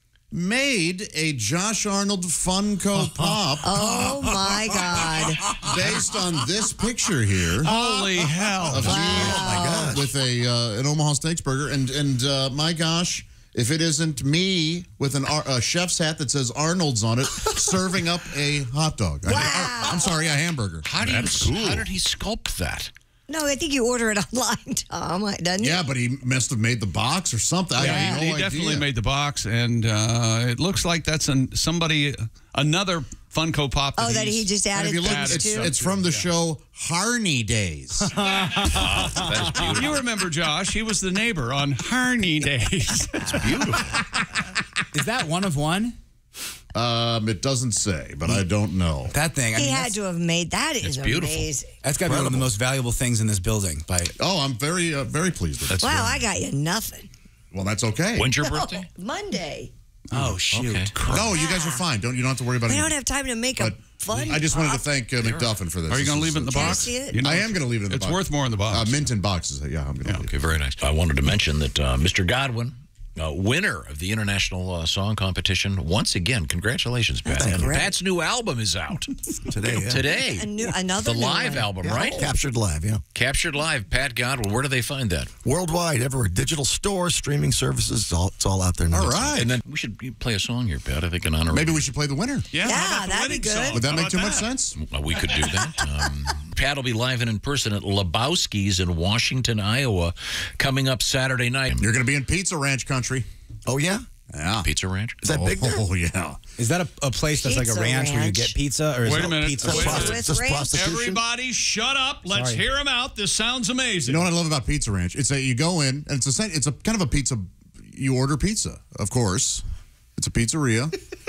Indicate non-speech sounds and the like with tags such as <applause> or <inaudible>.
made a Josh Arnold Funko <laughs> Pop Oh, my God. based on this picture here. Holy hell! of me uh, with a uh, an Omaha Steaks burger, and and uh, my gosh, if it isn't me with an a chef's hat that says Arnold's on it, <laughs> serving up a hot dog. Wow. I, am sorry, a hamburger. How do you? How did he sculpt that? No, I think you order it <laughs> online, Tom, doesn't you? Yeah, but he must have made the box or something. I Yeah, have he, no he definitely made the box, and uh, it looks like that's an, somebody, another Funko Pop. Oh, that he just added you look, things it's, to? it's from the show Harney Days. <laughs> That is beautiful. You remember Josh? He was the neighbor on Harney Days. It's beautiful. Is that one of one? Um, it doesn't say, but I don't know. That thing. I he mean, had to have made that. Is beautiful. amazing. that's got to be one of the most valuable things in this building. By Oh, I'm very uh, very pleased with it. That's Wow, very- I got you nothing. Well, that's okay. When's your birthday? Monday. oh shoot. Okay. no, you guys are fine. Don't you don't have to worry about We it. don't have time to make a fun. I just wanted to thank uh, McMuffin for this. Are you going to leave it in the Can I box? see it? You know, I am going to leave it in the It's box. worth more in the box. Uh, mint in boxes. Yeah, I'm going to leave it. Okay, very nice. I wanted to mention that uh, Mr. Godwin uh, winner of the international uh, song competition. Once again, congratulations, Pat. That's And great. Pat's new album is out <laughs> Today, yeah. today. A new, another the new live one. album, right? Captured live, yeah. Captured live. Pat Godwin. Where do they find that? Worldwide, everywhere. Digital stores, streaming services, it's all, it's all out there now. All right. And then we should play a song here, Pat. I think in honor. Maybe we should play the winner. Yeah, Yeah, how about the that'd be good. song? Would that How make about too much sense? Uh, we could do that. <laughs> Um, Pat will be live and in person at Lebowski's in Washington, Iowa, coming up Saturday night. You're going to be in Pizza Ranch country. Oh, yeah? Yeah. Pizza Ranch. Is that big there? Oh, yeah. Is that a, a place that's like a Pizza ranch, where you ranch. get pizza, or is Wait a it minute. pizza? Wait a Prosti- minute. With just ranch? prostitution? Everybody, shut up. Let's Sorry. hear him out. This sounds amazing. You know what I love about Pizza Ranch? It's a you go in and it's a it's a kind of a pizza. You order pizza, of course. It's a pizzeria.